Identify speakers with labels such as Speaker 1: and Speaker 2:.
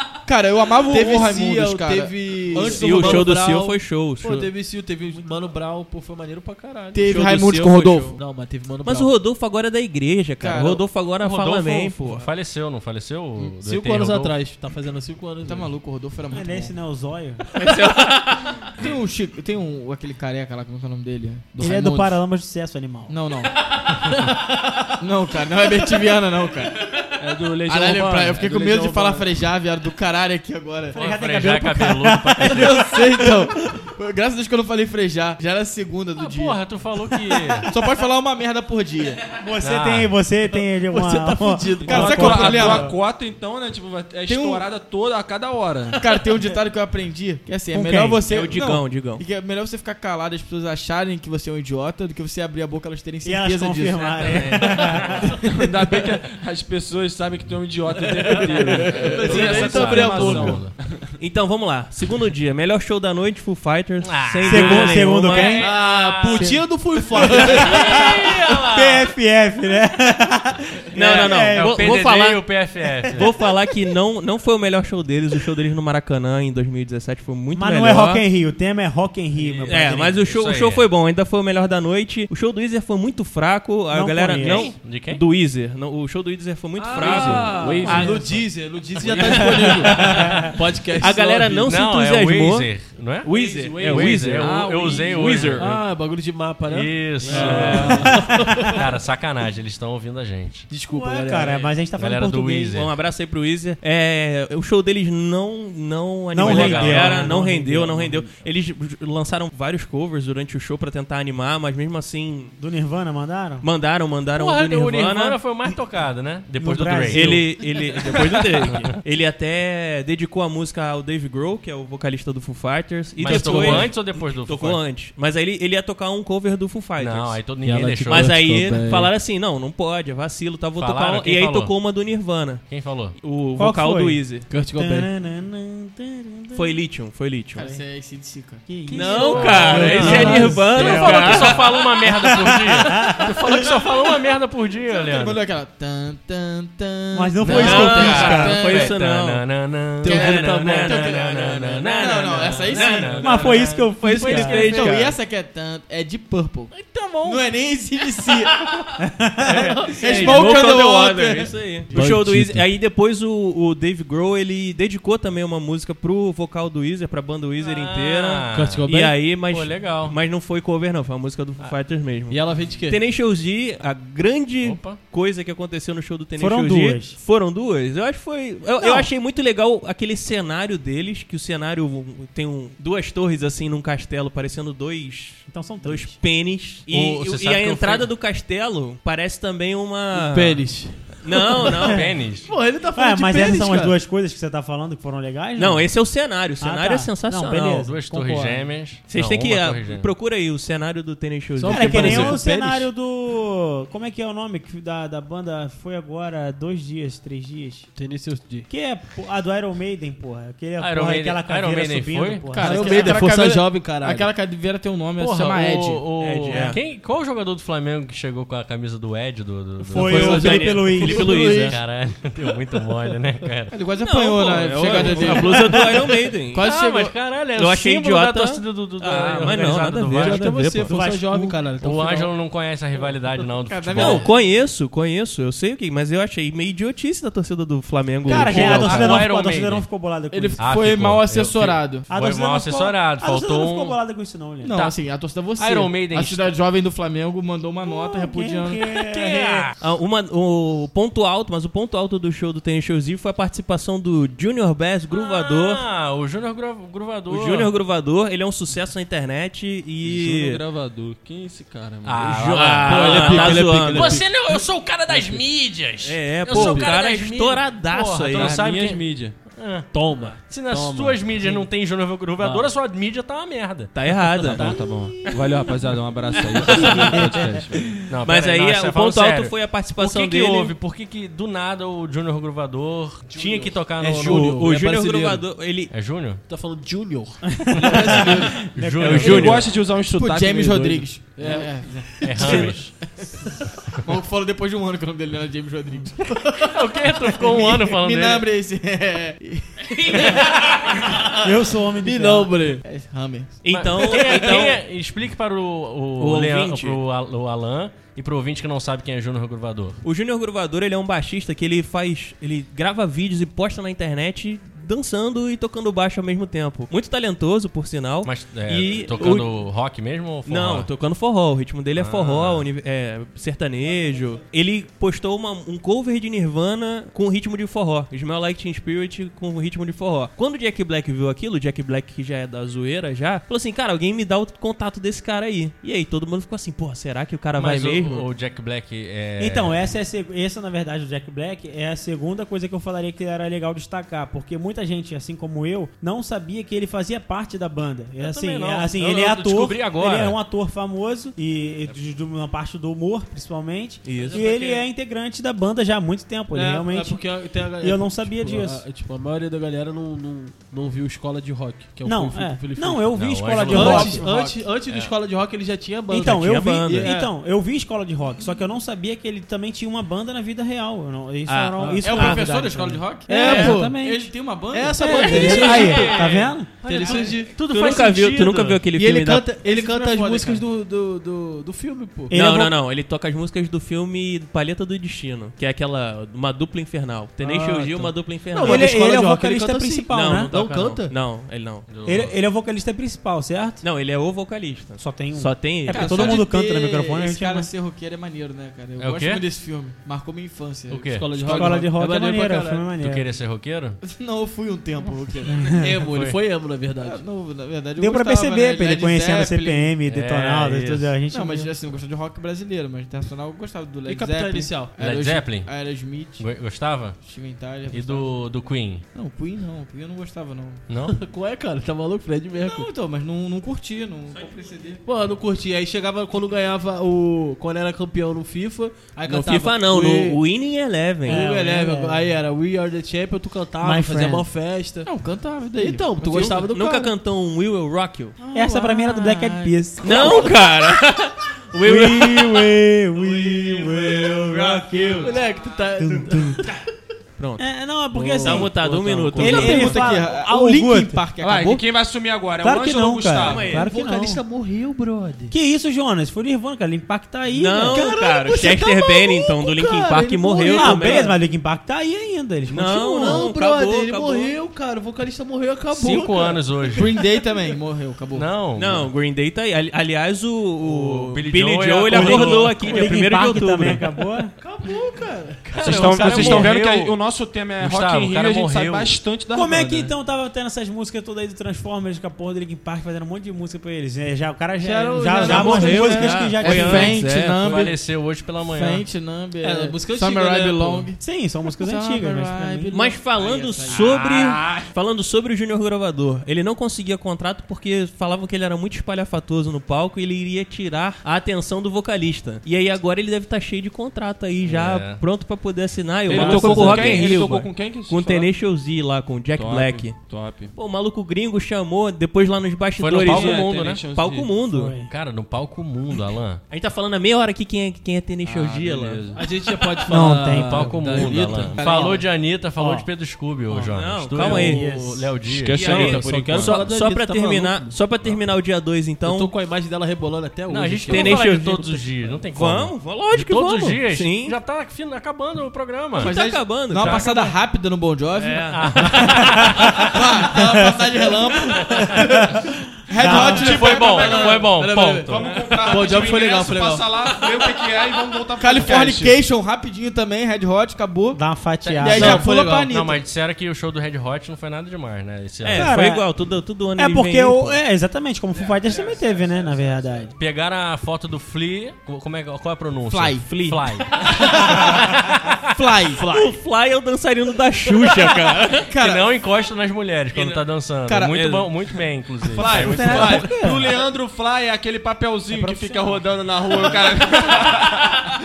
Speaker 1: Cara, eu amava
Speaker 2: Teve
Speaker 1: o Raimundos,
Speaker 2: Seal,
Speaker 1: cara.
Speaker 2: teve-
Speaker 1: Antes do
Speaker 3: Seal, o
Speaker 1: Rodolfo
Speaker 3: show do
Speaker 1: Brau.
Speaker 3: Seal foi show.
Speaker 2: Pô,
Speaker 3: show.
Speaker 2: teve Sil, teve Mano Brown, pô, foi maneiro pra caralho.
Speaker 1: Teve
Speaker 2: Show do
Speaker 1: Raimundos
Speaker 2: Seal
Speaker 1: com o
Speaker 2: foi
Speaker 1: Rodolfo.
Speaker 2: show. Não, mas teve Mano
Speaker 3: Mas o
Speaker 2: Brown.
Speaker 3: Rodolfo agora é da igreja, cara.
Speaker 1: Cara,
Speaker 3: o Rodolfo agora fala amém,
Speaker 4: f-
Speaker 3: pô.
Speaker 4: faleceu, não faleceu? o do ET
Speaker 2: Cinco anos
Speaker 4: Rodolfo?
Speaker 2: atrás, tá fazendo cinco anos.
Speaker 1: Tá
Speaker 2: né?
Speaker 1: maluco, o Rodolfo era
Speaker 5: Não é
Speaker 1: muito
Speaker 5: nesse,
Speaker 1: bom.
Speaker 5: né? O Zóio.
Speaker 1: Tem um Chico, tem um, aquele careca lá, como é que é o nome dele? Do
Speaker 5: Ele é
Speaker 1: Raimundos.
Speaker 5: do Paralamas do Sucesso, animal.
Speaker 1: Não, não. não, cara, não é Bertiviana, não, cara.
Speaker 2: É do Legião
Speaker 1: Caralho,
Speaker 2: Urbana,
Speaker 1: eu fiquei
Speaker 2: é
Speaker 1: com
Speaker 2: do
Speaker 1: medo de
Speaker 2: Legião
Speaker 1: falar
Speaker 2: Urbana.
Speaker 1: frejar, viado, do caralho aqui agora.
Speaker 4: Pô,
Speaker 5: Frejá tem
Speaker 4: Frejá é
Speaker 5: cabelo
Speaker 4: cabeludo pra
Speaker 1: Eu sei, então. Graças a Deus que eu não falei frejar. Já era a segunda do
Speaker 4: Ah,
Speaker 1: dia.
Speaker 4: porra, tu falou que.
Speaker 1: Só pode falar uma merda por dia.
Speaker 5: Você
Speaker 4: Ah.
Speaker 5: tem, você tem ali uma.
Speaker 1: Você tá
Speaker 5: uma-
Speaker 1: fudido.
Speaker 5: uma
Speaker 1: Cara, sabe qual é o
Speaker 5: conta-
Speaker 1: problema?
Speaker 6: A cota, então, né? Tipo, vai- é
Speaker 1: Tem um-
Speaker 6: estourada toda a cada hora.
Speaker 1: Cara, tem um ditado que eu aprendi, que assim, é
Speaker 5: Com
Speaker 1: melhor
Speaker 5: quem?
Speaker 1: você...
Speaker 3: É o Digão,
Speaker 1: Não,
Speaker 3: Digão.
Speaker 1: E que é melhor você ficar calado e as pessoas acharem que você é um idiota do que você abrir a boca e elas terem
Speaker 5: E elas
Speaker 1: certeza disso. né?
Speaker 5: confirmaram.
Speaker 6: Ainda bem que as pessoas sabem que tu é um idiota o tempo inteiro. Tem
Speaker 4: é
Speaker 1: nem
Speaker 6: essa
Speaker 4: tá
Speaker 1: tu abriu a
Speaker 6: informação.
Speaker 3: Então vamos lá. Segundo dia, melhor show da noite, Full Fighters.
Speaker 4: Ah,
Speaker 3: sem
Speaker 5: segundo-
Speaker 3: dúvida
Speaker 5: segundo
Speaker 3: nenhuma.
Speaker 5: quem?
Speaker 1: Ah, putinha do Fui Foda.
Speaker 5: PFF, né?
Speaker 3: Não, não, não.
Speaker 4: É o
Speaker 3: vou, vou
Speaker 4: PDD e
Speaker 3: falar,
Speaker 4: o PFF.
Speaker 3: vou falar que não, não foi o melhor show deles. O show deles no Maracanã em 2017 foi muito
Speaker 5: Mas
Speaker 3: melhor.
Speaker 5: não é Rock in Rio, o tema é Rock in Rio, meu
Speaker 3: É,
Speaker 5: padrinho.
Speaker 3: mas o show,
Speaker 4: Isso
Speaker 3: o
Speaker 4: aí,
Speaker 3: show
Speaker 4: é.
Speaker 3: foi bom, ainda foi o melhor da noite. O show do Weezer foi muito fraco, a
Speaker 5: Não
Speaker 3: galera
Speaker 5: conheço.
Speaker 3: não
Speaker 4: De quem?
Speaker 3: do Weezer, não, o show do Weezer foi muito fraco.
Speaker 1: Ah, no Deezer. No Deezer já tá disponível. Podcast.
Speaker 3: A galera não, se
Speaker 4: Não, é
Speaker 3: entusiasmou.
Speaker 4: Weezer, não é?
Speaker 3: Weezer, é
Speaker 4: Weezer,
Speaker 3: Weezer.
Speaker 4: eu,
Speaker 2: Ah,
Speaker 4: eu usei o
Speaker 3: Weezer.
Speaker 4: Weezer.
Speaker 2: Ah, bagulho de mapa, né?
Speaker 4: Isso. é. Cara, sacanagem, eles estão ouvindo a gente.
Speaker 2: Desculpa,
Speaker 5: Ué,
Speaker 2: galera.
Speaker 5: cara, mas a gente tá falando
Speaker 4: Galera do
Speaker 5: português.
Speaker 4: Weezer.
Speaker 3: Bom, um abraço aí pro Weezer. É, o show deles não não animou a
Speaker 5: rendeu,
Speaker 3: galera,
Speaker 5: né?
Speaker 3: não
Speaker 5: Não
Speaker 3: rendeu, não rendeu. Eles j- lançaram vários covers durante o show pra tentar animar, mas mesmo assim
Speaker 5: Do Nirvana mandaram?
Speaker 3: mandaram, mandaram
Speaker 4: Porra,
Speaker 3: o do
Speaker 4: o
Speaker 3: Tá Nirvana.
Speaker 4: Nirvana foi o mais tocado, né? Depois
Speaker 5: No
Speaker 4: do Drake.
Speaker 5: Brasil.
Speaker 3: Ele, ele, depois do Drake, ele até dedicou a música ao Dave Grohl, que é o vocalista do Foo Fighters. E
Speaker 4: Mas
Speaker 3: depois,
Speaker 4: tocou antes ou depois do
Speaker 3: Tocou
Speaker 4: Foo
Speaker 3: antes. Mas aí ele, ele ia tocar um cover do Foo
Speaker 4: Fighters?
Speaker 3: Fighters.
Speaker 4: Não, aí todo
Speaker 2: E
Speaker 4: ninguém
Speaker 2: ela,
Speaker 4: deixou.
Speaker 2: tipo,
Speaker 3: Mas aí
Speaker 2: Também.
Speaker 3: falaram assim, não, não pode, é vacilo, tá? Vou
Speaker 4: Falaram?
Speaker 3: tocar. um-
Speaker 4: Quem
Speaker 3: E aí
Speaker 4: falou?
Speaker 3: tocou uma do Nirvana,
Speaker 4: Quem falou?
Speaker 3: o
Speaker 5: Qual
Speaker 3: vocal
Speaker 5: foi?
Speaker 3: do Easy.
Speaker 2: Kurt Cobain.
Speaker 5: Tananã, tananã.
Speaker 3: Foi Lithium, foi Lithium.
Speaker 1: Cara, isso é ACDC, cara.
Speaker 5: Que isso?
Speaker 3: Não, cara, esse é
Speaker 5: Não,
Speaker 4: Tu
Speaker 3: Nirvana,
Speaker 4: não falou que
Speaker 3: cara.
Speaker 4: só fala uma merda por dia? Tu falou que só fala uma merda por dia,
Speaker 1: Ele
Speaker 4: Leandro.
Speaker 1: mandou aquela... Tan, tan, tan,
Speaker 5: Mas não
Speaker 1: tan,
Speaker 5: foi isso que eu
Speaker 1: tan,
Speaker 5: fiz,
Speaker 1: tan,
Speaker 3: cara,
Speaker 1: tan,
Speaker 3: foi isso
Speaker 1: tan.
Speaker 3: não.
Speaker 1: Teu ouvido tá bom.
Speaker 4: Não,
Speaker 1: Não, não, essa aí sim.
Speaker 5: Mas foi isso que eu fiz,
Speaker 3: Foi isso que ele
Speaker 5: cara.
Speaker 3: fez,
Speaker 1: Então,
Speaker 3: cara.
Speaker 1: e essa que é tan, é de Purple.
Speaker 3: Tá bom.
Speaker 1: Não é nem ACDC. é
Speaker 3: Smoke
Speaker 1: Smoke on the Water. é
Speaker 3: Isso aí. O show do Weezer. Aí depois o, o Dave Grohl, ele dedicou também uma música pro vocal do Weezer, pra banda Weezer inteira.
Speaker 2: Kurt Cobain.
Speaker 3: E aí, mas,
Speaker 4: Ah, Pô, legal. Ah.
Speaker 3: mas não foi cover não, foi uma música do Foo Fighters mesmo.
Speaker 2: E ela veio de quê?
Speaker 3: Tenacious D, a grande
Speaker 4: Opa.
Speaker 3: coisa que aconteceu no show do Tenacious
Speaker 5: Foram
Speaker 3: D...
Speaker 5: duas.
Speaker 3: Foram duas? Eu acho que foi... Eu, eu
Speaker 5: Não.
Speaker 3: achei muito legal aquele cenário deles, que o cenário tem um- duas torres assim num castelo, parecendo dois...
Speaker 5: Então são
Speaker 3: Dois
Speaker 5: três.
Speaker 3: pênis. E,
Speaker 4: O- você
Speaker 3: e
Speaker 4: sabe
Speaker 3: a
Speaker 4: que eu
Speaker 3: entrada
Speaker 4: fui-
Speaker 3: do castelo parece também uma.
Speaker 2: Um Pênis.
Speaker 3: Não,
Speaker 4: É.
Speaker 3: não.
Speaker 4: Pênis.
Speaker 2: Pô, ele tá
Speaker 5: Ué, Ah, É, mas essas
Speaker 2: pênis,
Speaker 5: são as
Speaker 2: cara.
Speaker 5: duas coisas que você tá falando que foram legais?
Speaker 3: Não, esse é o cenário. O
Speaker 5: Ah,
Speaker 3: cenário
Speaker 5: tá.
Speaker 3: é sensacional.
Speaker 5: Não, beleza.
Speaker 4: Duas
Speaker 5: Concordo.
Speaker 4: torres gêmeas.
Speaker 3: Vocês
Speaker 4: Não,
Speaker 3: têm que.
Speaker 4: uma
Speaker 3: ah,
Speaker 4: torre gêmea.
Speaker 3: procura aí o cenário do Tênis Show.
Speaker 2: Só
Speaker 3: Zero.
Speaker 5: Cara, é que nem
Speaker 2: Pareceu com
Speaker 5: o
Speaker 2: pênis?
Speaker 5: cenário do... Como é que é o nome que- da, da banda? Foi agora dois dias, três dias.
Speaker 2: Tenacious D.
Speaker 5: Que é pô, a do Iron Maiden, porra. Aquele,
Speaker 4: Iron
Speaker 5: porra,
Speaker 4: Maiden-
Speaker 5: aquela caveira
Speaker 4: Iron Maiden
Speaker 5: subindo,
Speaker 4: foi?
Speaker 5: porra.
Speaker 1: Cara,
Speaker 2: Cara, eu
Speaker 1: aquela-
Speaker 2: medo, é
Speaker 1: aquela
Speaker 2: força
Speaker 1: caveira-
Speaker 2: jovem, caralho.
Speaker 1: Aquela caveira tem um nome, ela se
Speaker 4: Porra,
Speaker 1: chama Ed.
Speaker 4: o- o-
Speaker 3: Ed, é.
Speaker 4: quem- qual o jogador do Flamengo que chegou com a camisa do Ed? Do, do- do-
Speaker 5: Foi
Speaker 2: Foi
Speaker 5: o
Speaker 2: o
Speaker 5: Felipe Luiz.
Speaker 3: Felipe Luiz, é.
Speaker 4: né? Caralho, deu muito mole, né, cara?
Speaker 1: Ele quase
Speaker 3: Não,
Speaker 1: apanhou
Speaker 3: pô,
Speaker 1: na
Speaker 3: é o-
Speaker 1: chegada dele.
Speaker 3: A blusa do Iron Maiden.
Speaker 1: Quase
Speaker 4: ah,
Speaker 1: chegou.
Speaker 4: mas caralho, é
Speaker 3: Eu
Speaker 4: o
Speaker 3: achei
Speaker 4: símbolo da
Speaker 3: idiota.
Speaker 4: torcida do, do, do
Speaker 3: Ah, mas não,
Speaker 4: organizada
Speaker 3: nada
Speaker 4: do
Speaker 3: a ver,
Speaker 4: Vasco.
Speaker 2: Até É você,
Speaker 5: pô.
Speaker 2: força
Speaker 5: Vasco.
Speaker 2: jovem, caralho. Até
Speaker 4: O
Speaker 2: Então final.
Speaker 4: Ângelo não conhece a rivalidade, não, do
Speaker 1: Cara, na
Speaker 4: futebol.
Speaker 3: Não, conheço, conheço. Eu sei o que, mas eu achei meio idiotice da torcida do Flamengo.
Speaker 5: Cara,
Speaker 3: Pô,
Speaker 5: a torcida, não
Speaker 4: Iron
Speaker 5: ficou, a
Speaker 4: Maiden.
Speaker 5: torcida não ficou bolada com
Speaker 1: Ele
Speaker 5: isso.
Speaker 4: Ah,
Speaker 1: foi
Speaker 4: ficou.
Speaker 1: mal
Speaker 4: Eu-
Speaker 1: assessorado.
Speaker 5: A
Speaker 4: Foi
Speaker 5: torcida
Speaker 4: mal
Speaker 5: não ficou-
Speaker 4: assessorado,
Speaker 5: A torcida
Speaker 4: faltou
Speaker 5: não ficou
Speaker 4: um-
Speaker 5: bolada com isso não, Leandro.
Speaker 1: Não,
Speaker 4: Tá.
Speaker 1: assim, a
Speaker 6: é
Speaker 1: torcida você.
Speaker 4: Iron Maiden.
Speaker 1: A cidade jovem do Flamengo mandou uma nota
Speaker 5: é
Speaker 1: repudiando.
Speaker 2: É,
Speaker 4: é?
Speaker 5: Porque...
Speaker 3: Ah, uma- o ponto alto, mas o ponto alto do show do Tênis Showzinho foi a participação do Junior Bass Gruvador.
Speaker 4: Ah, o Júnior Gru- Gruvador.
Speaker 3: O Júnior Gruvador, ele é um sucesso na internet
Speaker 6: Júnior
Speaker 3: e.
Speaker 6: gravador. Quem é esse cara, mano?
Speaker 4: Ah,
Speaker 3: Jo-
Speaker 4: ah,
Speaker 3: Pô,
Speaker 2: ele é
Speaker 3: tá
Speaker 2: pica, ele é
Speaker 3: zoando.
Speaker 2: pica, ele é
Speaker 4: Você não, eu sou o cara das mídias.
Speaker 3: É, é,
Speaker 4: eu
Speaker 3: pô,
Speaker 4: sou
Speaker 3: o cara
Speaker 4: das mídias.
Speaker 3: estouradaço
Speaker 4: Porra,
Speaker 3: aí.
Speaker 4: Tu não
Speaker 6: Nas
Speaker 4: sabe
Speaker 6: minhas
Speaker 4: quem...
Speaker 6: mídias.
Speaker 2: Toma.
Speaker 4: Se nas
Speaker 2: Toma.
Speaker 4: suas mídias não tem Júnior Gruvador, a sua mídia tá uma merda.
Speaker 3: Tá errada.
Speaker 6: Tá bom, tá bom. Valeu, rapaziada. Um abraço aí. Esse é o segundo podcast, velho.
Speaker 4: Não,
Speaker 3: Mas
Speaker 4: pera
Speaker 3: aí
Speaker 4: não, você
Speaker 3: o
Speaker 4: tá falando
Speaker 3: ponto alto
Speaker 4: sério.
Speaker 3: foi a
Speaker 4: Por
Speaker 3: participação
Speaker 4: que, que
Speaker 3: dele.
Speaker 4: houve? Por que, que do nada o Júnior Gruvador tinha que tocar no.
Speaker 2: É
Speaker 4: no-
Speaker 2: Júnior.
Speaker 3: O
Speaker 2: É
Speaker 3: Júnior
Speaker 2: brasileiro.
Speaker 3: Gruvador, ele.
Speaker 4: É Júnior?
Speaker 2: Tá falando Junior.
Speaker 4: Júnior.
Speaker 6: Ele gosta de usar um
Speaker 1: Pô,
Speaker 6: sotaque
Speaker 1: Tipo James
Speaker 6: meio doido.
Speaker 1: Rodrigues. É, é.
Speaker 4: É Rames.
Speaker 1: O maluco falou depois de um ano que o nome dele não era James Rodrigues.
Speaker 4: o quê? Tu ficou um ano falando
Speaker 1: Me
Speaker 4: dele.
Speaker 1: nobre esse. É.
Speaker 5: Eu sou homem de
Speaker 2: Me
Speaker 5: ferro.
Speaker 2: nobre.
Speaker 1: É Hammer.
Speaker 3: Então,
Speaker 4: Quem é-
Speaker 3: então
Speaker 4: quem é- explique para o, o,
Speaker 3: O
Speaker 4: Leandro-
Speaker 3: ouvinte.
Speaker 4: pro Al- o Alan e pro ouvinte que não sabe quem é Júnior Gruvador.
Speaker 3: o Júnior Gruvador, ele é um baixista que ele faz. Ele grava vídeos e posta na internet dançando e tocando baixo ao mesmo tempo. Muito talentoso, por sinal.
Speaker 4: Mas é,
Speaker 3: E
Speaker 4: tocando rock mesmo ou forró?
Speaker 3: Não, tocando forró. O ritmo dele é forró, uni- é, sertanejo. Ele postou uma- um cover de Nirvana com ritmo de forró. Smell Like Teen Spirit com ritmo de forró. Quando o Jack Black viu aquilo, o Jack Black que já é da zoeira já, falou assim, cara, alguém me dá o contato desse cara aí. E aí todo mundo ficou assim, porra, será que o cara
Speaker 4: Mas
Speaker 3: vai
Speaker 4: o,
Speaker 3: mesmo?
Speaker 4: o Jack Black é...
Speaker 5: Então, essa, é a seg- essa, na verdade, do Jack Black é a segunda coisa que eu falaria que era legal destacar, porque muita gente, assim como eu, não sabia que ele fazia parte da banda. É
Speaker 4: Eu
Speaker 5: assim,
Speaker 4: também não.
Speaker 5: é assim,
Speaker 4: Eu-
Speaker 5: ele é
Speaker 4: eu
Speaker 5: ator,
Speaker 4: descobri agora.
Speaker 5: ele é um ator famoso e, e de- de uma parte do humor, principalmente.
Speaker 3: Isso.
Speaker 5: E ele é integrante da banda já há muito tempo,
Speaker 4: É,
Speaker 5: ele realmente
Speaker 2: É, porque tem a galera-
Speaker 5: E eu não sabia
Speaker 2: tipo,
Speaker 5: disso.
Speaker 2: a- tipo, a maioria da galera não, não, não viu Escola de Rock, que é o
Speaker 5: não,
Speaker 2: que foi feito
Speaker 5: é.
Speaker 2: pelo
Speaker 5: não,
Speaker 2: Felipe.
Speaker 5: eu vi
Speaker 4: Não,
Speaker 5: escola de
Speaker 4: Ângelo
Speaker 5: rock.
Speaker 2: Antes, antes,
Speaker 1: É.
Speaker 2: antes do Escola de Rock ele já tinha banda.
Speaker 5: Então,
Speaker 3: tinha
Speaker 5: eu vi,
Speaker 3: banda. é.
Speaker 5: e- então, eu vi escola de rock, só que eu não sabia que ele também tinha uma banda na vida real. Eu não- isso
Speaker 3: Ah,
Speaker 5: era um-
Speaker 3: ah.
Speaker 5: isso
Speaker 1: É o
Speaker 5: era uma
Speaker 1: professor
Speaker 5: novidade
Speaker 1: da escola de
Speaker 5: pra mim.
Speaker 1: rock?
Speaker 5: É,
Speaker 2: É, pô.
Speaker 5: exatamente.
Speaker 1: Ele tem uma banda?
Speaker 2: Essa
Speaker 5: É,
Speaker 2: banda.
Speaker 5: isso aí, tá vendo?
Speaker 2: Ele surgiu.
Speaker 3: tu,
Speaker 2: faz
Speaker 3: nunca viu, tu
Speaker 2: sentido.
Speaker 3: nunca viu aquele
Speaker 2: E
Speaker 3: filme
Speaker 2: ele
Speaker 3: da-
Speaker 2: canta,
Speaker 1: filme
Speaker 2: ele
Speaker 1: é
Speaker 2: canta as
Speaker 1: foda,
Speaker 2: músicas do, do, do, do filme, pô.
Speaker 5: Ele é
Speaker 3: não,
Speaker 5: vo-
Speaker 3: não, não. Ele toca as músicas do filme Palheta do Destino, que é aquela. Uma dupla infernal. Tenacious
Speaker 2: Ah,
Speaker 3: Gil,
Speaker 2: tá.
Speaker 3: uma dupla infernal.
Speaker 2: Não,
Speaker 5: Ele,
Speaker 2: da escola
Speaker 5: ele é
Speaker 2: de
Speaker 5: o
Speaker 2: rock, ele
Speaker 5: vocalista
Speaker 2: canta assim.
Speaker 5: principal,
Speaker 3: não,
Speaker 5: né?
Speaker 3: não, toca,
Speaker 2: Não canta?
Speaker 3: Não, ele não.
Speaker 5: Ele, ele é o vocalista principal, certo?
Speaker 3: Não, ele é o vocalista.
Speaker 5: Só tem um.
Speaker 3: Só tem ele.
Speaker 5: É, porque
Speaker 1: só
Speaker 5: todo
Speaker 1: de
Speaker 5: mundo canta no
Speaker 1: ter
Speaker 5: microfone, a
Speaker 1: Esse
Speaker 5: gente
Speaker 1: cara
Speaker 5: ama.
Speaker 1: ser roqueiro é maneiro, né, cara? Eu
Speaker 4: É o
Speaker 1: gosto
Speaker 4: quê?
Speaker 1: muito desse filme. Marcou minha infância.
Speaker 4: O quê?
Speaker 2: Escola de Rock.
Speaker 5: Escola de rock é
Speaker 2: maneiro pra
Speaker 5: maneiro, o
Speaker 2: caralho.
Speaker 5: filme é
Speaker 4: Tu
Speaker 5: maneiro.
Speaker 4: queria ser roqueiro?
Speaker 1: Não, eu fui um tempo roqueiro.
Speaker 2: Emo, ele foi emo, na verdade.
Speaker 1: Não, na verdade, eu
Speaker 5: Deu pra
Speaker 1: gostava,
Speaker 5: perceber,
Speaker 1: né?
Speaker 5: pra ele
Speaker 1: Led
Speaker 5: conhecendo a
Speaker 1: Zeppelin.
Speaker 5: CPM, Detonado
Speaker 4: É,
Speaker 5: e tudo. A gente
Speaker 1: Não, mas assim, eu gostava de rock brasileiro, mas internacional eu gostava do
Speaker 2: E
Speaker 1: Led
Speaker 2: Capital
Speaker 1: Zeppelin.
Speaker 2: Inicial?
Speaker 4: Led Zeppelin?
Speaker 1: Aerosmith,
Speaker 4: Go- Gostava?
Speaker 1: Steven Tyler.
Speaker 4: E
Speaker 1: gostava.
Speaker 4: do, do Queen?
Speaker 1: Não, Queen não. Queen eu não gostava, não.
Speaker 4: Não?
Speaker 2: Qual é, cara? Tá maluco, Fred Mercury.
Speaker 1: Não, então, mas não, não curti, não comprei CD.
Speaker 2: Pô, eu não curti. Aí chegava quando ganhava o. Quando era campeão no FIFA. Aí
Speaker 3: No
Speaker 2: cantava
Speaker 3: FIFA não,
Speaker 2: We-
Speaker 3: no Winning Eleven.
Speaker 2: We
Speaker 5: É,
Speaker 2: Were
Speaker 5: We
Speaker 2: Never.
Speaker 5: Were.
Speaker 2: Aí era We Are the Champion, tu cantava,
Speaker 5: My
Speaker 2: fazia
Speaker 5: Friend.
Speaker 2: uma festa.
Speaker 1: Não, cantava, e daí?
Speaker 2: Então, tu
Speaker 1: Eu
Speaker 2: gostava do
Speaker 3: Nunca
Speaker 2: cara.
Speaker 3: cantou um We Will Rock You?
Speaker 5: Essa pra mim era do Black Eyed Peas.
Speaker 3: Não, cara!
Speaker 5: We will, we will rock you.
Speaker 2: Moleque, tu tá.
Speaker 3: Pronto.
Speaker 5: É, não, é porque assim...
Speaker 3: Tá mutado um minuto.
Speaker 5: Ele,
Speaker 1: Uma
Speaker 5: ele
Speaker 1: pergunta
Speaker 5: fala...
Speaker 1: aqui,
Speaker 5: "Ah, o
Speaker 1: o Linkin
Speaker 5: Guto."
Speaker 1: Park
Speaker 6: Vai,
Speaker 1: acabou?
Speaker 6: quem vai assumir
Speaker 3: um
Speaker 6: agora?
Speaker 5: Claro
Speaker 6: é o
Speaker 5: que
Speaker 6: Ângelo ou o
Speaker 5: não,
Speaker 6: Gustavo?
Speaker 5: cara. Claro que não.
Speaker 2: morreu, brother.
Speaker 5: Que isso, Jonas? Foi Nirvana, cara. Linkin Park tá aí,
Speaker 3: Não,
Speaker 5: cara.
Speaker 3: cara. o
Speaker 6: tá
Speaker 3: Chester Bennington do Linkin
Speaker 2: cara,
Speaker 3: Park
Speaker 2: ele
Speaker 3: morreu
Speaker 2: morreu.
Speaker 5: Ah,
Speaker 3: também.
Speaker 5: beleza, mas Linkin Park tá aí ainda. Eles
Speaker 3: Não,
Speaker 2: Não,
Speaker 5: continuam.
Speaker 3: acabou,
Speaker 2: brother, ele
Speaker 3: acabou.
Speaker 2: morreu, cara. O vocalista morreu, acabou.
Speaker 4: Cinco
Speaker 2: cara.
Speaker 4: anos hoje.
Speaker 1: Green Day também, morreu, acabou.
Speaker 4: Não.
Speaker 3: Não, o Green Day tá aí. Ali- Aliás, o, o
Speaker 4: O
Speaker 3: Billy,
Speaker 4: Billy
Speaker 3: Joe,
Speaker 4: Joe
Speaker 3: ele
Speaker 4: acordou.
Speaker 3: acordou aqui, é
Speaker 5: O
Speaker 3: dia 1
Speaker 5: Linkin
Speaker 3: de
Speaker 5: Park
Speaker 3: outubro.
Speaker 5: também acabou.
Speaker 2: Acabou, cara.
Speaker 4: Cara,
Speaker 6: Vocês estão
Speaker 4: o cara
Speaker 6: vocês estão vendo
Speaker 4: morreu.
Speaker 3: um-
Speaker 6: que o nosso tema é
Speaker 4: Gustavo,
Speaker 6: Rock in
Speaker 4: o
Speaker 6: Rio,
Speaker 4: cara
Speaker 6: a gente sai
Speaker 4: morreu.
Speaker 6: bastante da
Speaker 5: Como é
Speaker 6: banda,
Speaker 5: que
Speaker 6: né?
Speaker 5: então tava tendo essas músicas toda aí do Transformers com a porra do Linkin Park fazendo um monte de música pra eles? É, já, o cara já,
Speaker 1: Já era- já
Speaker 5: já, já,
Speaker 1: era
Speaker 5: morreu,
Speaker 2: morreu,
Speaker 5: músicas
Speaker 2: né?
Speaker 5: que já
Speaker 1: É
Speaker 5: tinha.
Speaker 1: Faint,
Speaker 2: é,
Speaker 1: Number,
Speaker 4: Faleceu hoje pela manhã.
Speaker 1: Faint, Number,
Speaker 2: É, música antiga,
Speaker 1: Samurai
Speaker 2: né, pô?
Speaker 1: Belong.
Speaker 5: Sim, são músicas antigas, mas pra mim-
Speaker 3: Mas falando sobre. Falando sobre o Júnior Gravador, ele não conseguia contrato porque falavam que ele era muito espalhafatoso no palco e ele iria tirar a atenção do vocalista. E aí agora ele deve estar cheio de contrato aí já,
Speaker 4: É.
Speaker 3: pronto pra poder assinar. E o
Speaker 6: Ele
Speaker 3: maluco
Speaker 6: tocou
Speaker 3: tocou
Speaker 6: com
Speaker 3: Rock in
Speaker 6: quem? Ele
Speaker 3: Rio,
Speaker 6: tocou
Speaker 3: mano.
Speaker 6: com quem? que
Speaker 3: Com o
Speaker 6: vocês falaram?
Speaker 3: Tenacious D lá, com o Jack
Speaker 6: Top,
Speaker 3: Black.
Speaker 6: Top.
Speaker 3: Pô, o maluco gringo chamou, depois lá nos
Speaker 4: Foi
Speaker 3: bastidores.
Speaker 4: no palco
Speaker 6: É,
Speaker 4: mundo, né?
Speaker 6: Tenacious
Speaker 3: Palco
Speaker 6: D.
Speaker 3: Mundo.
Speaker 4: Cara, no palco mundo, Alan.
Speaker 3: A gente tá falando a meia hora aqui quem é, quem é Tenacious D lá.
Speaker 6: beleza.
Speaker 2: A gente já pode falar.
Speaker 5: Não, tem
Speaker 2: da-
Speaker 4: Palco
Speaker 2: Ah, da
Speaker 4: mundo,
Speaker 2: Anitta.
Speaker 4: Alan.
Speaker 1: Cara,
Speaker 4: Falou
Speaker 1: não.
Speaker 4: de Anitta, falou de Pedro Scooby, ô Jonas.
Speaker 3: não,
Speaker 4: Tu
Speaker 3: calma
Speaker 4: e
Speaker 3: aí.
Speaker 4: O Léo Dias.
Speaker 3: E
Speaker 6: Esquece a
Speaker 3: aí,
Speaker 6: Anitta
Speaker 2: só
Speaker 6: por
Speaker 2: quero
Speaker 6: enquanto.
Speaker 2: falar
Speaker 3: Só,
Speaker 2: da
Speaker 3: só
Speaker 2: Anitta,
Speaker 3: pra
Speaker 2: tá
Speaker 3: terminar,
Speaker 2: maluco?
Speaker 3: só pra terminar o dia 2, então.
Speaker 2: Eu tô com a imagem dela rebolando até hoje.
Speaker 4: Não, a gente
Speaker 2: cara.
Speaker 4: tem nem
Speaker 3: Tenacious
Speaker 4: de
Speaker 3: D.
Speaker 4: todos os dias, não tem como.
Speaker 3: Vamos, lógico
Speaker 4: De
Speaker 3: que
Speaker 4: todos
Speaker 3: vamos.
Speaker 4: os dias.
Speaker 3: Sim.
Speaker 4: Já tá fim- acabando o programa.
Speaker 1: Mas
Speaker 3: tá
Speaker 1: aí,
Speaker 3: acabando,
Speaker 1: Dá uma
Speaker 3: cara.
Speaker 1: passada rápida no Bon Jovi.
Speaker 3: É.
Speaker 1: Dá uma passada de relâmpago. Red
Speaker 5: Tá.
Speaker 1: Hot Chili
Speaker 4: Foi bom,
Speaker 1: Peppers.
Speaker 4: foi bom,
Speaker 2: Pera, pera,
Speaker 4: ponto.
Speaker 6: Vamos comprar
Speaker 2: Bom,
Speaker 6: o
Speaker 2: Job foi legal, foi legal.
Speaker 6: Passa né? lá, vê o que que é e vamos voltar pro podcast.
Speaker 1: Californication, rapidinho também, Red Hot, acabou.
Speaker 5: Dá uma
Speaker 1: E aí
Speaker 5: fatiada.
Speaker 1: já
Speaker 2: foi
Speaker 1: pula
Speaker 2: legal.
Speaker 1: pra Anitta.
Speaker 4: Não, mas disseram que o show do Red Hot não foi nada demais, né? Esse
Speaker 3: É,
Speaker 4: ano.
Speaker 5: Cara,
Speaker 3: foi igual, tudo, tudo ano
Speaker 5: É
Speaker 3: eles
Speaker 5: porque
Speaker 3: vêm,
Speaker 5: o.
Speaker 3: pô.
Speaker 5: É, exatamente, como o Foo Fighters também teve, né? Na verdade.
Speaker 4: Pegaram a foto do Flea. co- Como é, qual é a pronúncia?
Speaker 1: Fly.
Speaker 4: Fly.
Speaker 1: Fly.
Speaker 3: O Fly é o dançarino da Xuxa, cara. é
Speaker 4: que não encosta nas mulheres quando tá dançando.
Speaker 1: Cara,
Speaker 4: muito,
Speaker 1: ele-
Speaker 4: bom, muito bem, inclusive.
Speaker 6: Fly,
Speaker 4: muito
Speaker 6: Fly. Pro Leandro Fly é aquele papelzinho que fica rodando na rua, o cara.